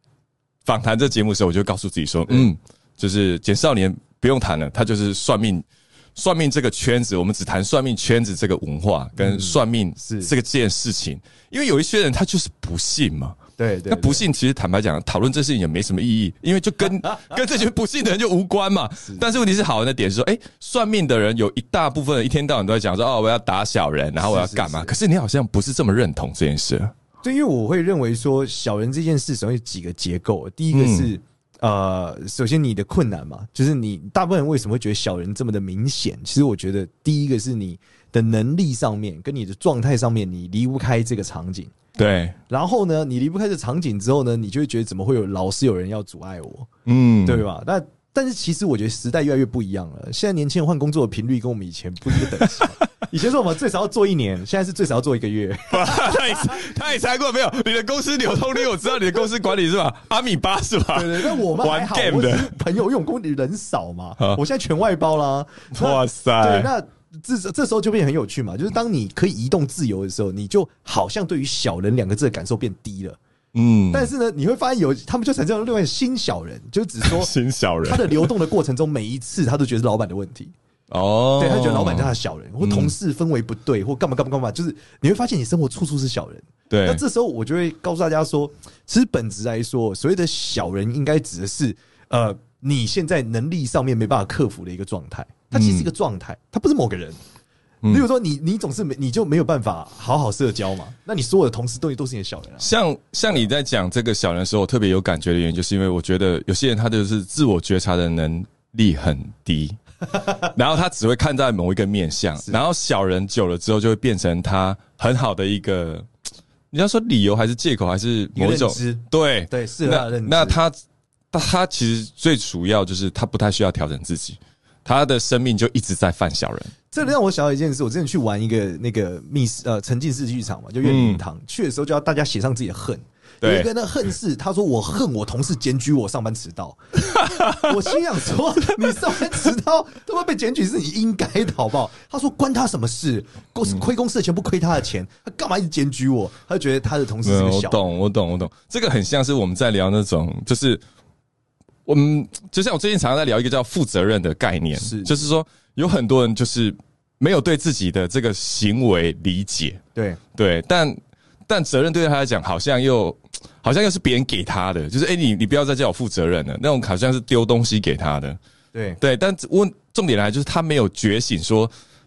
访谈这节目的时候，我就告诉自己说，嗯，就是简少年不用谈了，他就是算命。算命这个圈子，我们只谈算命圈子这个文化跟算命是这个件事情，因为有一些人他就是不信嘛，对对那不信，其实坦白讲，讨论这事情也没什么意义，因为就 跟跟这群不信的人就无关嘛。但是问题是，好玩的点是说，哎、算命的人有一大部分人一天到晚都在讲说，哦，我要打小人，然后我要是是干嘛？是可是你好像不是这么认同这件事。啊对，因为我会认为说小人这件事首先有几个结构，第一个是、呃，首先你的困难嘛，就是你大部分人为什么会觉得小人这么的明显？其实我觉得第一个是你的能力上面跟你的状态上面，你离不开这个场景。 对，然后呢，你离不开这场景之后呢，你就会觉得怎么会有老是有人要阻碍我，嗯，对吧？那但是其实我觉得时代越来越不一样了，现在年轻人换工作的频率跟我们以前不是一个等级了。以前说我们最少要做一年，现在是最少要做一个月。 他也他也查过没有？你的公司流通率，我知道你的公司管理是吧？阿米巴是吧？对对，那我们还玩好， game 我只的是朋友用工人少嘛啊，我现在全外包啦。那哇对，塞，那这这时候就变得很有趣嘛，就是当你可以移动自由的时候，你就好像对于“小人”两个字的感受变低了。嗯，但是呢，你会发现有他们就产生了另外一个新小人，就只说 新小人他的流动的过程中，每一次他都觉得是老板的问题，哦，对他觉得老板叫他小人，或嗯同事氛围不对，或干嘛干嘛干嘛，就是你会发现你生活处处是小人。对那这时候我就会告诉大家说，其实本质来说，所谓的小人应该指的是呃你现在能力上面没办法克服的一个状态，它其实是一个状态，嗯它不是某个人。例如说你，你总是没你就没有办法好好社交嘛？那你所有的同事都都是你的小人啊。像像你在讲这个小人的时候，我特别有感觉的原因，就是因为我觉得有些人他就是自我觉察的能力很 低，然后他只会看在某一个面相，然后小人久了之后就会变成他很好的一个，你要说理由还是借口还是某一种一个认知对对适合他那的认知那他他他其实最主要就是他不太需要调整自己，他的生命就一直在犯小人，这让我想到一件事，我之前去玩一个那个密室呃沉浸式剧场嘛，就怨灵堂，去的时候就要大家写上自己的恨。嗯对有一个那恨是，他说我恨我同事检举我上班迟到， 我心想说你上班迟到他妈被检举是你应该的好不好？他说关他什么事，公嗯司亏公司的钱不亏他的钱，他干嘛一直检举我？他就觉得他的同事是嗯，个我小懂，我懂，我懂。这个很像是我们在聊那种，就是我们就像我最近常常在聊一个叫负责任的概念，是就是说有很多人就是没有对自己的这个行为理解，对对，但但责任对他来讲好像又好像又是别人给他的，就是哎、诶你你不要再叫我负责任了，那种好像是丢东西给他的，对对，但问重点来就是他没有觉醒说，